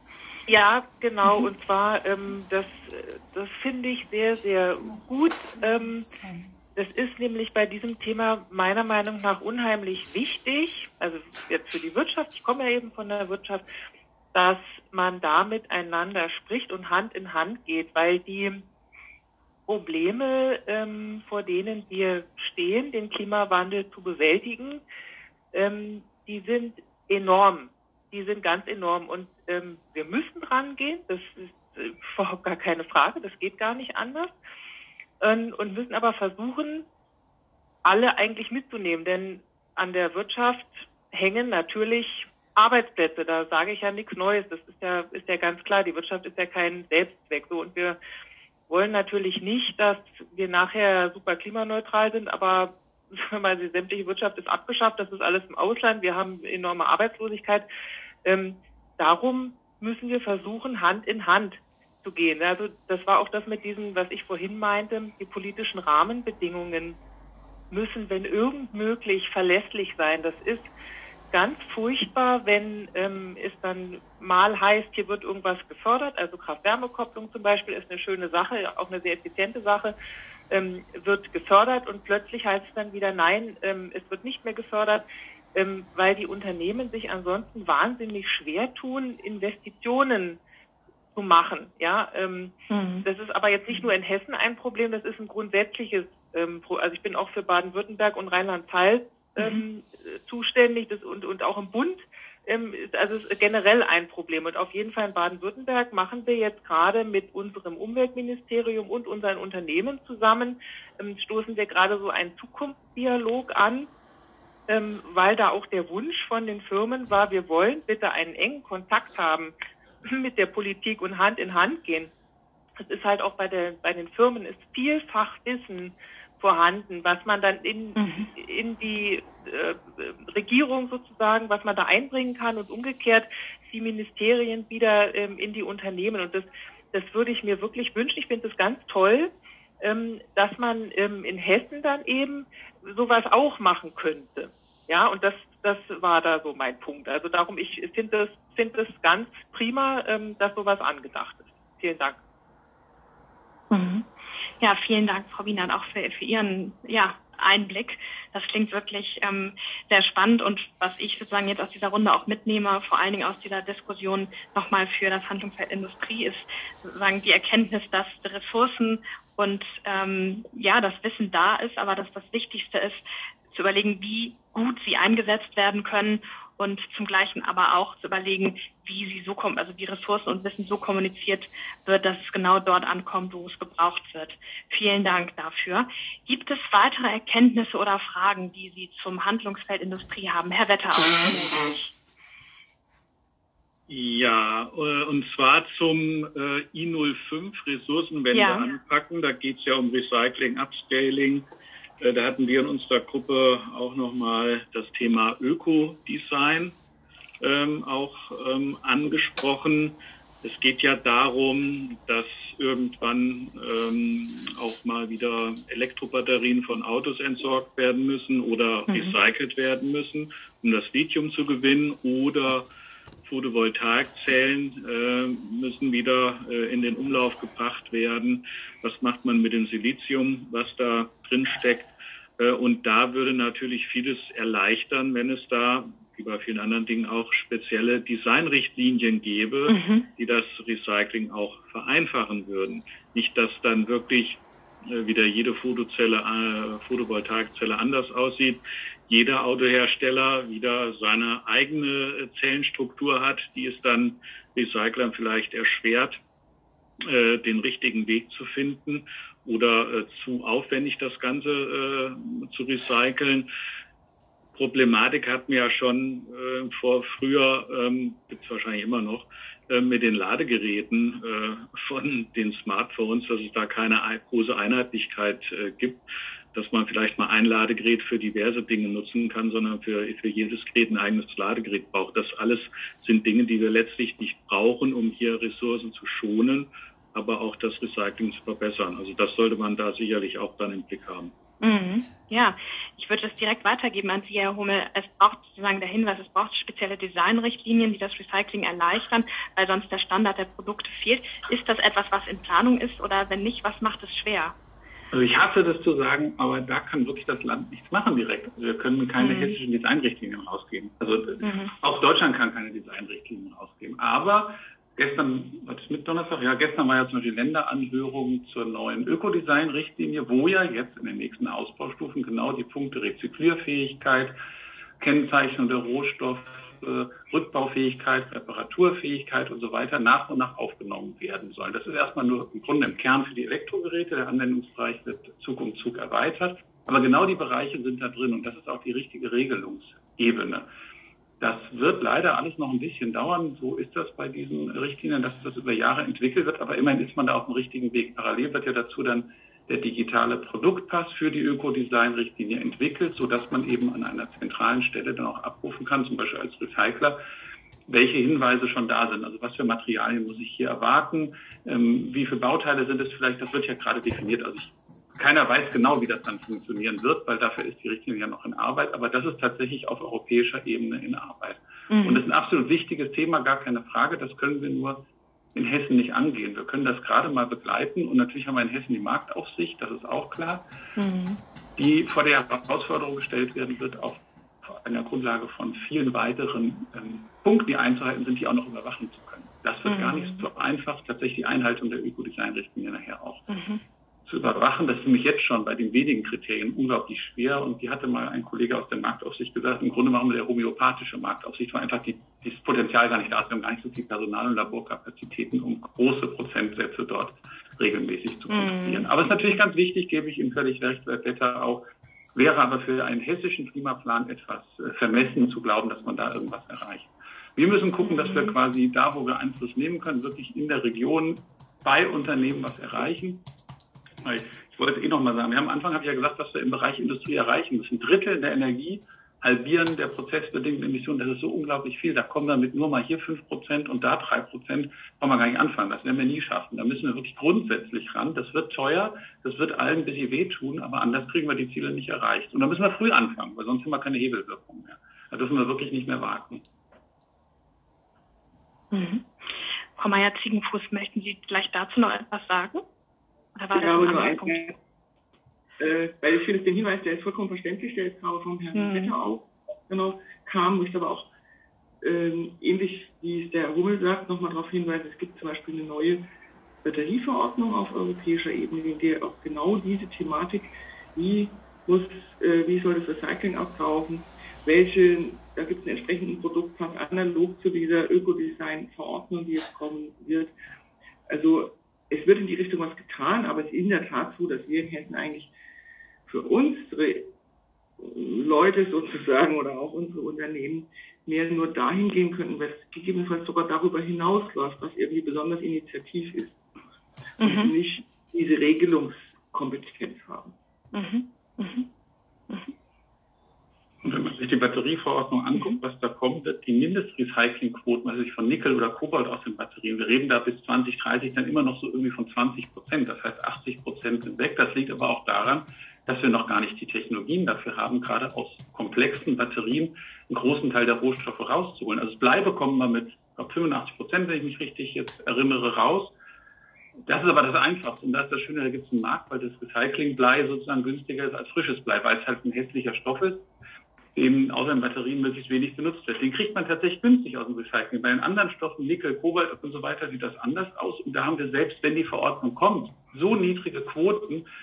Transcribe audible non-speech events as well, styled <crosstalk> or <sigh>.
Ja, genau. Mhm. Und zwar, ähm, das, das finde ich sehr, sehr gut. Ähm, das ist nämlich bei diesem Thema meiner Meinung nach unheimlich wichtig, also jetzt für die Wirtschaft, ich komme ja eben von der Wirtschaft, dass man da miteinander spricht und Hand in Hand geht, weil die Probleme, ähm, vor denen wir stehen, den Klimawandel zu bewältigen, ähm, die sind enorm. Die sind ganz enorm. Und ähm, wir müssen dran gehen. Das ist äh, überhaupt gar keine Frage. Das geht gar nicht anders. Ähm, und müssen aber versuchen, alle eigentlich mitzunehmen. Denn an der Wirtschaft hängen natürlich Arbeitsplätze. Da sage ich ja nichts Neues. Das ist ja, ist ja ganz klar. Die Wirtschaft ist ja kein Selbstzweck. So und wir wollen natürlich nicht, dass wir nachher super klimaneutral sind, aber <laughs> weil die sämtliche Wirtschaft ist abgeschafft, das ist alles im Ausland, wir haben enorme Arbeitslosigkeit. Ähm, darum müssen wir versuchen, Hand in Hand zu gehen. Also das war auch das mit diesen, was ich vorhin meinte, die politischen Rahmenbedingungen müssen, wenn irgend möglich, verlässlich sein. Das ist ganz furchtbar, wenn ähm, es dann mal heißt, hier wird irgendwas gefördert, also Kraft-Wärme-Kopplung zum Beispiel ist eine schöne Sache, auch eine sehr effiziente Sache, ähm, wird gefördert und plötzlich heißt es dann wieder, nein, ähm, es wird nicht mehr gefördert, ähm, weil die Unternehmen sich ansonsten wahnsinnig schwer tun, Investitionen zu machen. Ja, ähm, mhm. das ist aber jetzt nicht nur in Hessen ein Problem, das ist ein grundsätzliches, ähm, also ich bin auch für Baden-Württemberg und Rheinland-Pfalz ähm, mhm. zuständig das, und, und auch im Bund. Ähm, also es ist generell ein Problem. Und auf jeden Fall in Baden-Württemberg machen wir jetzt gerade mit unserem Umweltministerium und unseren Unternehmen zusammen, ähm, stoßen wir gerade so einen Zukunftsdialog an, ähm, weil da auch der Wunsch von den Firmen war, wir wollen bitte einen engen Kontakt haben mit der Politik und Hand in Hand gehen. Das ist halt auch bei, der, bei den Firmen ist vielfach Wissen vorhanden, was man dann in, mhm. in die äh, Regierung sozusagen, was man da einbringen kann und umgekehrt die Ministerien wieder ähm, in die Unternehmen. Und das, das würde ich mir wirklich wünschen. Ich finde das ganz toll, ähm, dass man ähm, in Hessen dann eben sowas auch machen könnte. Ja, und das, das war da so mein Punkt. Also darum, ich finde das, finde das ganz prima, ähm, dass sowas angedacht ist. Vielen Dank. Mhm. Ja, vielen Dank, Frau Wienert, auch für, für Ihren ja, Einblick. Das klingt wirklich ähm, sehr spannend und was ich sozusagen jetzt aus dieser Runde auch mitnehme, vor allen Dingen aus dieser Diskussion nochmal für das Handlungsfeld Industrie, ist sozusagen die Erkenntnis, dass Ressourcen und ähm, ja, das Wissen da ist, aber dass das Wichtigste ist, zu überlegen, wie gut sie eingesetzt werden können und zum Gleichen aber auch zu überlegen, wie sie so kommen, also wie Ressourcen und Wissen so kommuniziert wird, dass es genau dort ankommt, wo es gebraucht wird. Vielen Dank dafür. Gibt es weitere Erkenntnisse oder Fragen, die Sie zum Handlungsfeld Industrie haben? Herr Wetter ja, äh, und zwar zum äh, I05 Ressourcenwende ja. anpacken. Da geht es ja um Recycling, Upscaling, da hatten wir in unserer Gruppe auch nochmal das Thema Ökodesign ähm, auch ähm, angesprochen. Es geht ja darum, dass irgendwann ähm, auch mal wieder Elektrobatterien von Autos entsorgt werden müssen oder mhm. recycelt werden müssen, um das Lithium zu gewinnen oder Photovoltaikzellen äh, müssen wieder äh, in den Umlauf gebracht werden. Was macht man mit dem Silizium, was da drin steckt? Äh, und da würde natürlich vieles erleichtern, wenn es da, wie bei vielen anderen Dingen auch, spezielle Designrichtlinien gäbe, mhm. die das Recycling auch vereinfachen würden. Nicht, dass dann wirklich äh, wieder jede Fotozelle, äh, Photovoltaikzelle anders aussieht jeder Autohersteller wieder seine eigene Zellenstruktur hat, die es dann Recyclern vielleicht erschwert, äh, den richtigen Weg zu finden oder äh, zu aufwendig das Ganze äh, zu recyceln. Problematik hatten wir ja schon äh, vor früher, ähm, gibt es wahrscheinlich immer noch, äh, mit den Ladegeräten äh, von den Smartphones, dass es da keine große Einheitlichkeit äh, gibt dass man vielleicht mal ein Ladegerät für diverse Dinge nutzen kann, sondern für, für jedes Gerät ein eigenes Ladegerät braucht. Das alles sind Dinge, die wir letztlich nicht brauchen, um hier Ressourcen zu schonen, aber auch das Recycling zu verbessern. Also das sollte man da sicherlich auch dann im Blick haben. Mhm. Ja, ich würde das direkt weitergeben an Sie, Herr Hummel. Es braucht sozusagen der Hinweis, es braucht spezielle Designrichtlinien, die das Recycling erleichtern, weil sonst der Standard der Produkte fehlt. Ist das etwas, was in Planung ist oder wenn nicht, was macht es schwer? Also ich hasse das zu sagen, aber da kann wirklich das Land nichts machen direkt. Also wir können keine mhm. hessischen Designrichtlinien rausgeben. Also mhm. auch Deutschland kann keine Designrichtlinien rausgeben. Aber gestern, Donnerstag? Ja, gestern war ja zum Beispiel Länderanhörung zur neuen Ökodesign-Richtlinie, wo ja jetzt in den nächsten Ausbaustufen genau die Punkte Rezyklierfähigkeit, Kennzeichnung der Rohstoffe, Rückbaufähigkeit, Reparaturfähigkeit und so weiter nach und nach aufgenommen werden sollen. Das ist erstmal nur im Grunde im Kern für die Elektrogeräte. Der Anwendungsbereich wird Zug um Zug erweitert. Aber genau die Bereiche sind da drin und das ist auch die richtige Regelungsebene. Das wird leider alles noch ein bisschen dauern. So ist das bei diesen Richtlinien, dass das über Jahre entwickelt wird. Aber immerhin ist man da auf dem richtigen Weg. Parallel wird ja dazu dann der digitale Produktpass für die Ökodesign-Richtlinie entwickelt, sodass man eben an einer zentralen Stelle dann auch abrufen kann, zum Beispiel als Recycler, welche Hinweise schon da sind. Also was für Materialien muss ich hier erwarten? Ähm, wie viele Bauteile sind es vielleicht? Das wird ja gerade definiert. Also ich, keiner weiß genau, wie das dann funktionieren wird, weil dafür ist die Richtlinie ja noch in Arbeit. Aber das ist tatsächlich auf europäischer Ebene in Arbeit. Mhm. Und das ist ein absolut wichtiges Thema, gar keine Frage. Das können wir nur in Hessen nicht angehen. Wir können das gerade mal begleiten und natürlich haben wir in Hessen die Marktaufsicht, das ist auch klar, mhm. die vor der Herausforderung gestellt werden wird, auf einer Grundlage von vielen weiteren ähm, Punkten, die einzuhalten sind, die auch noch überwachen zu können. Das wird mhm. gar nicht so einfach, tatsächlich die Einhaltung der Ökodesign-Richtlinie nachher auch. Zu überwachen. Das ist nämlich jetzt schon bei den wenigen Kriterien unglaublich schwer. Und die hatte mal ein Kollege aus der Marktaufsicht gesagt, im Grunde machen wir der homöopathische Marktaufsicht, weil einfach die, dieses Potenzial gar nicht da ist. Wir haben gar nicht so viel Personal- und Laborkapazitäten, um große Prozentsätze dort regelmäßig zu kontrollieren. Mhm. Aber es ist natürlich ganz wichtig, gebe ich Ihnen völlig recht, Herr Petter, auch wäre aber für einen hessischen Klimaplan etwas äh, vermessen zu glauben, dass man da irgendwas erreicht. Wir müssen gucken, dass wir mhm. quasi da, wo wir Einfluss nehmen können, wirklich in der Region bei Unternehmen was erreichen. Ich wollte eh noch mal sagen, wir haben am Anfang habe ich ja gesagt, was wir im Bereich Industrie erreichen müssen. Ein Drittel der Energie halbieren der prozessbedingten Emissionen, das ist so unglaublich viel. Da kommen wir mit nur mal hier fünf Prozent und da drei Prozent, kann man gar nicht anfangen. Das werden wir nie schaffen. Da müssen wir wirklich grundsätzlich ran. Das wird teuer, das wird allen ein bisschen wehtun, aber anders kriegen wir die Ziele nicht erreicht. Und da müssen wir früh anfangen, weil sonst haben wir keine Hebelwirkung mehr. Da dürfen wir wirklich nicht mehr warten. Mhm. Frau Meier-Ziegenfuß, möchten Sie vielleicht dazu noch etwas sagen? Oder war ja, das ein Punkt? Äh, weil ich finde den Hinweis, der ist vollkommen verständlich, der jetzt gerade vom Herrn mhm. Wetter auch genau, kam, ich aber auch ähm, ähnlich wie es der Hummel sagt, nochmal darauf hinweisen, es gibt zum Beispiel eine neue Batterieverordnung auf europäischer Ebene, in der auch genau diese Thematik, wie muss, äh, wie soll das Recycling ablaufen, welche, da gibt es einen entsprechenden Produktpass analog zu dieser Ökodesign-Verordnung, die jetzt kommen wird. Also es wird in die Richtung was getan, aber es ist in der Tat so, dass wir in Hessen eigentlich für unsere Leute sozusagen oder auch unsere Unternehmen mehr nur dahin gehen könnten, was gegebenenfalls sogar darüber hinausläuft, was irgendwie besonders initiativ ist. Und mhm. nicht diese Regelungskompetenz haben. Mhm. Mhm. Und wenn man sich die Batterieverordnung anguckt, was da kommt, die Mindestrecyclingquoten, also von Nickel oder Kobalt aus den Batterien, wir reden da bis 2030 dann immer noch so irgendwie von 20 Prozent. Das heißt, 80 Prozent sind weg. Das liegt aber auch daran, dass wir noch gar nicht die Technologien dafür haben, gerade aus komplexen Batterien einen großen Teil der Rohstoffe rauszuholen. Also das Blei bekommen wir mit glaube, 85 Prozent, wenn ich mich richtig jetzt erinnere, raus. Das ist aber das Einfachste. Und das ist das Schöne, da gibt es einen Markt, weil das Recyclingblei sozusagen günstiger ist als frisches Blei, weil es halt ein hässlicher Stoff ist eben außer in Batterien möglichst wenig benutzt wird. Den kriegt man tatsächlich günstig aus dem Recycling. Bei den anderen Stoffen, Nickel, Kobalt und so weiter, sieht das anders aus. Und da haben wir selbst, wenn die Verordnung kommt, so niedrige Quoten,